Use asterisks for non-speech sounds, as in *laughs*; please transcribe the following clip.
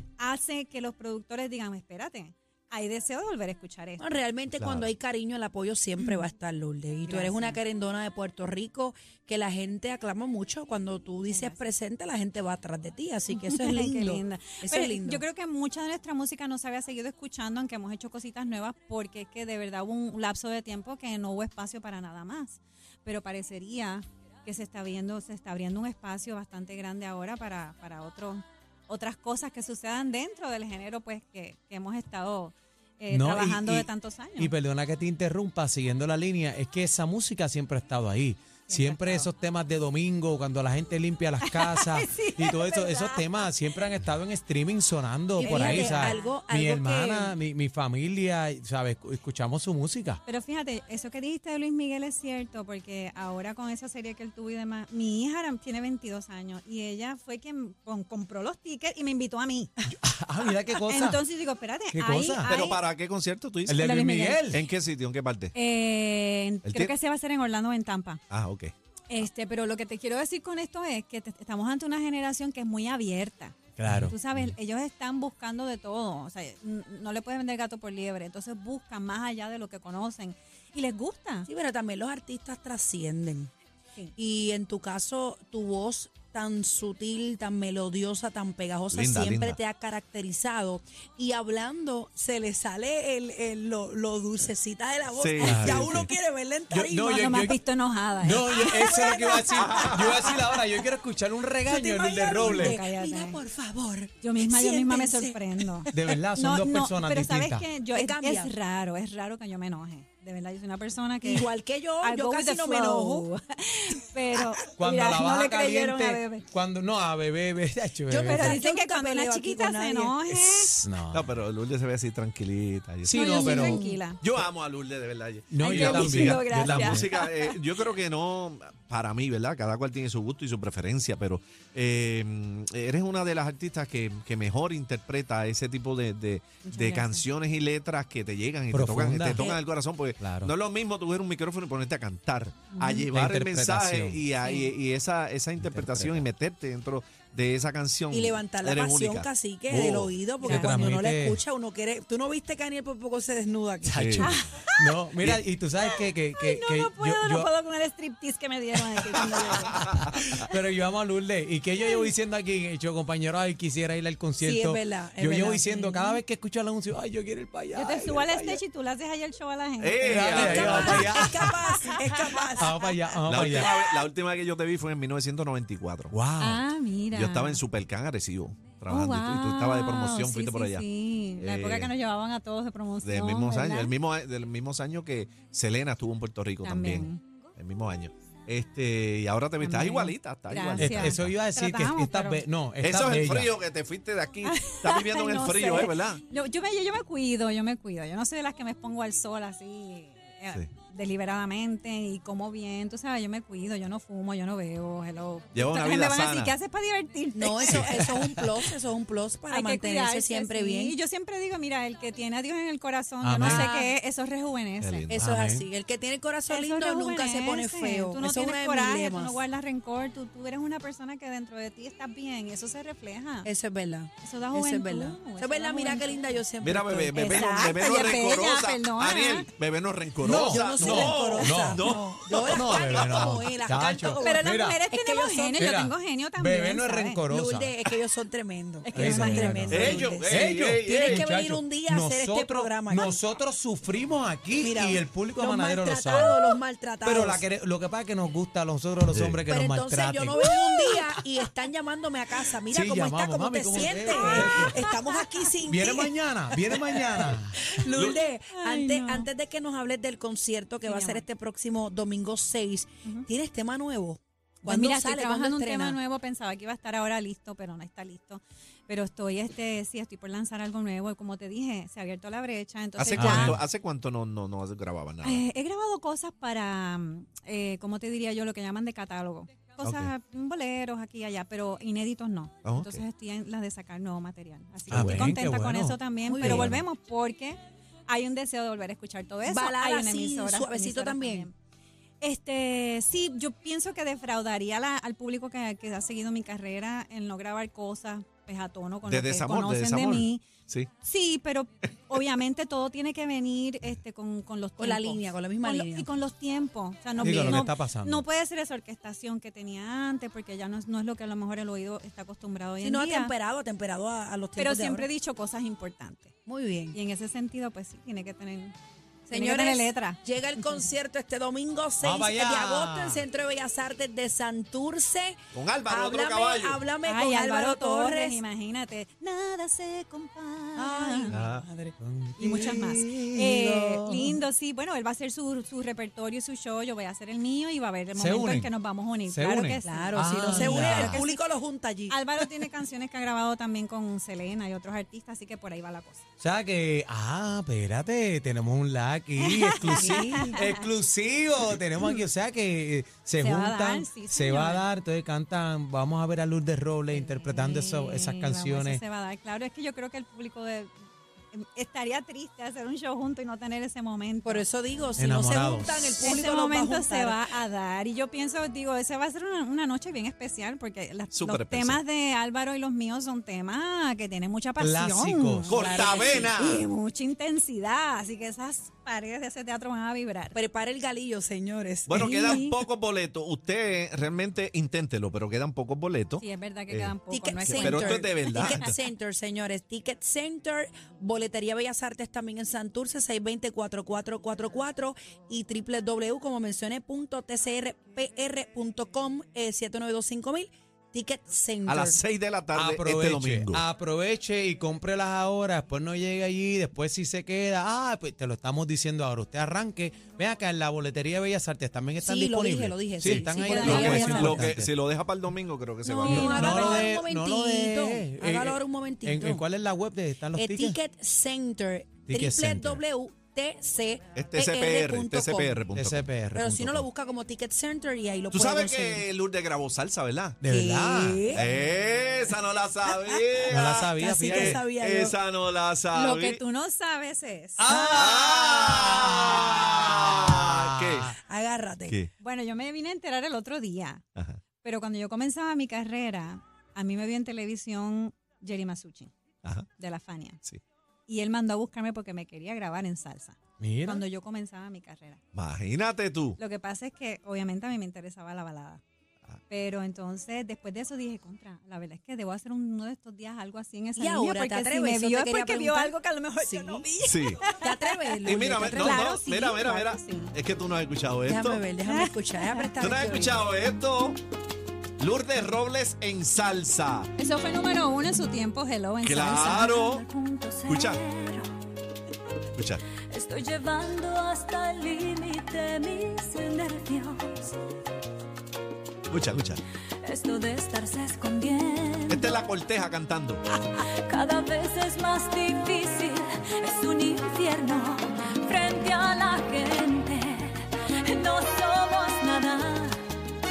hace que los productores digan, espérate, hay deseo de volver a escuchar esto. No, realmente Claro. cuando hay cariño, el apoyo siempre va a estar, Lourdes. Y tú eres Gracias. una querendona de Puerto Rico que la gente aclama mucho. Cuando tú dices Gracias. presente, la gente va atrás de ti. Así que eso es *laughs* *laughs* Ay, qué lindo. linda. Eso Pero es lindo. Yo creo que mucha de nuestra música no se había seguido escuchando, aunque hemos hecho cositas nuevas, porque es que de verdad hubo un lapso de tiempo que no hubo espacio para nada más. Pero parecería que se está viendo, se está abriendo un espacio bastante grande ahora para, para otro- otras cosas que sucedan dentro del género pues que, que hemos estado eh, No, y- trabajando y- de tantos años. Y perdona que te interrumpa, siguiendo la línea, es que esa música siempre ha estado ahí. Siempre ha estado. esos temas de domingo, cuando la gente *laughs* limpia las casas Sí, y todo es eso, verdad. esos temas siempre han estado en streaming sonando Y por ahí, fíjate, ¿sabes? algo- mi algo hermana, que- mi, mi familia, ¿sabes? Escuchamos su música. *laughs* Pero fíjate, eso que dijiste de Luis Miguel es cierto, porque ahora con esa serie que él tuvo y demás, mi hija ahora tiene 22 años y ella fue quien con- compró los tickets y me invitó a mí. Ah, mira qué cosa. Entonces digo, espérate, ¿Qué ahí- cosa? ¿Pero ahí- para qué concierto tú dices? el de Luis Miguel. ¿En qué sitio? ¿En qué parte? eh, El creo ti- que se va a hacer en Orlando o en Tampa. Ah, ok. Este, pero lo que te quiero decir con esto es que te- estamos ante una generación que es muy abierta. Claro. Tú sabes, ellos están buscando de todo. O sea, n- no le puedes vender gato por liebre. Entonces buscan más allá de lo que conocen. Y les gusta. Sí, pero también los artistas trascienden. Sí. Y en tu caso, tu voz tan sutil, tan melodiosa, tan pegajosa, Linda, siempre linda. te ha caracterizado. Y hablando, se le sale el, el- lo, lo dulcecita de la voz. Sí, ya sí, uno sí. quiere verla en Yo- no, tarima. yo- Cuando me has visto enojada. ¿eh? No, yo- eso es lo que iba a decir. Yo iba a decir ahora, yo quiero escuchar un ¿Tú te regaño en el de imaginas, Robles. Lourdes? Cállate. Mira, por favor. Yo misma, yo misma me siéntense. *laughs* sorprendo. De verdad, son dos personas pero distintas. sabes que yo, Te es, cambia. es raro, es raro que yo me enoje. de verdad, yo soy una persona que... Igual que yo, I yo go with casi the no me flow. *laughs* enojo. pero Ah, Cuando mira, la no baja le creyeron a caliente. bebé. cuando no, a bebé, bebé, *laughs* Yo Pero Yo dicen nunca que cuando una peleo aquí chiquita con se nadie. enoje... No. No, pero Lourdes se ve así tranquilita. y Sí, eso. yo no, soy pero- tranquila. Yo amo a Lourdes, de verdad. No, Ay, yo qué también. lindo, yo gracias. La también. música, eh, yo creo que no, para mí, ¿verdad? Cada cual tiene su gusto y su preferencia, pero eh, eres una de las artistas que, que mejor interpreta ese tipo de, de- Muchas de gracias. canciones y letras que te llegan y te Profunda. tocan, te tocan el corazón, porque Claro. no es lo mismo tú ver un micrófono y ponerte a cantar, a llevar el mensaje interpretación. y, a- y- y esa, esa interpretación Interpreta. y meterte dentro de esa canción. Y levantar la Eres pasión única. cacique Oh. del oído, porque Se cuando uno la transmite. escucha, uno quiere. Tú no viste que Aniel por poco se desnuda aquí. Sí. *laughs* No, mira, y tú sabes que, que, que, No, que no puedo, yo- no yo- puedo con el striptease que me dieron aquí cuando llegué. *laughs* pero yo amo a Lourdes. ¿Y que yo llevo diciendo aquí, hecho compañero? Ay, quisiera ir al concierto. Sí, es verdad, es yo llevo verdad. diciendo cada vez que escucho el anuncio, ay, yo quiero ir para allá. Yo ay, te yo subo al para allá. stage y tú le haces ahí el show a la gente. ¡Eh! Dale, ahí va, vamos para allá. *laughs* Es capaz, es capaz. Vamos para allá, vamos La para allá. última, vez- la última vez que yo te vi fue en 1994. Wow. Ah, mira. Yo estaba en Supercan Arecibo Oh, trabajando y tú- y, tú, estabas de wow. promoción, Sí, fuiste por sí, allá. Sí, la Eh, época que nos llevaban a todos de promoción. Del mismo año, ¿verdad? el mismo, del mismo año que Selena estuvo en Puerto Rico también. El mismo año. Este, y ahora te vi- estás También. igualita, estás Gracias. igualita. Es- Gracias. E-, Eso iba a decir que Tratamos, esta pero- vez. No, esta Eso es el bella. frío que te fuiste de *laughs* aquí. Estás viviendo en el No frío, sé. ¿eh? ¿verdad? Yo, yo, me, yo me cuido, yo me cuido. Yo no soy de las que me expongo al sol así eh, Sí. deliberadamente y como bien. Tú sabes, yo me cuido, yo no fumo, yo no bebo. Hello. Lleva una Entonces vida me van a decir, sana. ¿qué haces para divertirte? No, eso, eso es un plus, eso es un plus para Hay que mantenerse cuidarse, siempre sí. bien. Yo siempre digo, mira, el que tiene a Dios en el corazón, Amén. yo no sé qué es, eso rejuvenece. Qué lindo. Eso Amén. es así. El que tiene el corazón Eso lindo nunca se pone rejuvenece. feo. Tú no eso es uno tienes de mis coraje, tú lemas. no guardas rencor, tú, tú eres una persona que dentro de ti estás bien, eso se refleja. Eso es verdad. Eso da Eso juventud. es verdad. Eso eso es verdad. da Mira qué juventud. linda yo siempre. Mira, bebé, estoy. bebé, no, Exacto, bebé no ya es bella, rencorosa. perdona. Daniel, bebé no rencorosa. Yo no soy No, rencorosa. no, yo no, las bebé, canto no. como es, las Chacho. canto como Pero es. las Mira, mujeres es que tenemos yo soy- genio, Mira, yo tengo genio también. bebé no es ¿sabes? rencorosa. Lourdes, es que ellos son tremendos. Es que ellos son son tremendos. tremendos. Ellos, Lourdes. ellos. Ey, Tienes ey, que venir muchachos, un día a hacer este programa. aquí. Nosotros sufrimos aquí Mira, y el público los manadero lo maltratados, sabe. Los maltratados. Pero la que- lo que pasa es que nos gusta a nosotros los hombres que Pero nos entonces maltraten. yo no vengo un día y están llamándome a casa. Mira Sí, cómo está, llamamos, cómo mami, te ¿cómo te- sientes. Estamos aquí sin viene ti. mañana, *laughs* viene mañana. Lourdes, Ay, antes, no. antes de que nos hables del concierto que Sí, va a mi ser amor. este próximo domingo 6, ¿tienes tema nuevo? Pues ¿Cuándo mira, sale? ¿Cuándo estoy trabajando un estrena? tema nuevo, pensaba que iba a estar ahora listo, pero no está listo. Pero estoy, este, sí, estoy por lanzar algo nuevo. Y como te dije, se ha abierto la brecha. Entonces ¿Hace ya- cuánto, ¿Hace cuánto no, no, no grababan nada? Eh, he grabado cosas para, mm, eh, ¿cómo te diría yo? Lo que llaman de catálogo. Cosas, mm, boleros aquí y allá, pero inéditos no. Ah, ok. Entonces estoy en las de sacar nuevo material. Así que Ah, estoy bien, contenta qué con bueno. eso también. Muy pero bien. volvemos porque hay un deseo de volver a escuchar todo eso. Balada hay una así, emisora, suavecito emisora también. Este, sí, yo pienso que defraudaría la- al público que, que ha seguido mi carrera en no grabar cosas pues, a tono con De lo que desamor, de conocen de, desamor. mí. Sí. Sí, pero obviamente todo tiene que venir este, con, con los Con la tiempos. línea, con la misma lo- línea. y con los tiempos. O sea, no, Digo, lo que no- está pasando. no puede ser esa orquestación que tenía antes, porque ya no es, no es lo que a lo mejor el oído está acostumbrado hoy Si en no, día. atemperado, atemperado a, a los tiempos Pero de siempre he ahora. dicho cosas importantes. Muy bien. Y en ese sentido, pues sí, tiene que tener, tiene que tener Señores, letra. llega el concierto este domingo 6 Vamos de allá. agosto en Centro de Bellas Artes de Santurce. Con Álvaro, otro háblame, caballo. háblame Ay, con Álvaro Torres. imagínate. Nada se compara. Ay, Ah. madre. y muchas más. Eh, lindo, sí. Bueno, él va a hacer su, su repertorio, su show, yo voy a hacer el mío y va a haber el ¿Se momento unen? en que nos vamos a unir. ¿Se claro unen? que sí. Claro, si Ah, no se une, ya. el público lo junta allí. Álvaro tiene canciones que ha grabado también con Selena y otros artistas, así que por ahí va la cosa. O sea que, ah, espérate, tenemos un *laughs* lag aquí exclusivo, exclusivo, tenemos aquí, o sea que eh, se, Se va a juntan, dar, sí, se va a señor. dar, entonces cantan, vamos a ver a Lourdes Robles interpretando eso- Eh, esas vamos, canciones. eso se va a dar. Claro, es que yo creo que el público de- em, estaría triste hacer un show junto y no tener ese momento. Por eso digo, si no se Enamorados. juntan, el público Ese los momento va a juntar. se va a dar y yo pienso, digo, esa va a ser una, una noche bien especial porque las- los Súper especial. temas de Álvaro y los míos son temas que tienen mucha pasión. Clásicos. Cortavena. Y mucha intensidad, así que esas paredes de ese teatro van a vibrar. Prepara el galillo, señores. Bueno, Sí. quedan pocos boletos. Usted realmente inténtelo, pero quedan pocos boletos. sí, es verdad que Eh, quedan pocos. Ticket no es Center. cuento. Pero esto es de verdad. Ticket *laughs* Center, señores. Ticket Center, Boletería Bellas Artes también en Santurce, 620-4444 y www, como mencioné, punto tcrpr.com, eh, 7925000. Ticket Center. A las 6 de la tarde aproveche, este domingo. aproveche y cómprelas ahora, después no llega allí, después si se queda, ah, pues te lo estamos diciendo ahora, usted arranque, ve acá en la boletería de Bellas Artes, también están Sí, lo disponibles. dije, lo dije, Sí, sí, están sí, ahí. por ahí Lo que voy a es llamar. lo que, importante. si lo deja para el domingo, creo que se va a No, acabar. hágalo lo ahora de- un no lo de- eh, momentito, hágalo ahora un momentito. ¿En, en cuál es la web de están los Eh, tickets? Ticket Center. Ticket Center. Este Es TCPR, www.tcpr.com. TCPR. SPR. Pero si no lo busca como Ticket Center y ahí lo Tú puede sabes conseguir. que Lourdes grabó salsa, ¿verdad? De ¿Qué? verdad. Esa no la sabía. *laughs* Eh, No la sabía, Casi que fíjate. sabía. yo. Esa no la sabía. Lo que tú no sabes es. ¡Ah! ¿Qué? Agárrate. ¿Qué? Bueno, yo me vine a enterar el otro día, Ajá. pero cuando yo comenzaba mi carrera, a mí me vio en televisión Jerry Masucci Ajá. de la Fania. Sí. Y él mandó a buscarme porque me quería grabar en salsa Mira. cuando yo comenzaba mi carrera. Imagínate tú. Lo que pasa es que obviamente a mí me interesaba la balada. Ah. Pero entonces, después de eso dije, contra, la verdad es que debo hacer uno de estos días algo así en esa Y línea, ahora te porque si atreves, me eso te vio es quería porque vio preguntar. algo que a lo mejor yo Sí. no vi. Sí. ¿Te atreves, Luis? Y mira, ¿Te me- no, atreves? Claro, no, sí, mira, mira, mira. claro, sí. Es que tú no has escuchado esto. Déjame ver, déjame escuchar. déjame prestar ¿Tú no has este escuchado esto? Lourdes Robles en salsa. Eso fue número uno en su tiempo, Hello, en salsa. Claro. Escucha. Escucha. Estoy llevando hasta el límite mis nervios. Escucha, escucha. Esto de estarse escondiendo Esta es la corteja cantando. cada vez es más difícil. Es un infierno frente a la gente. No somos nada.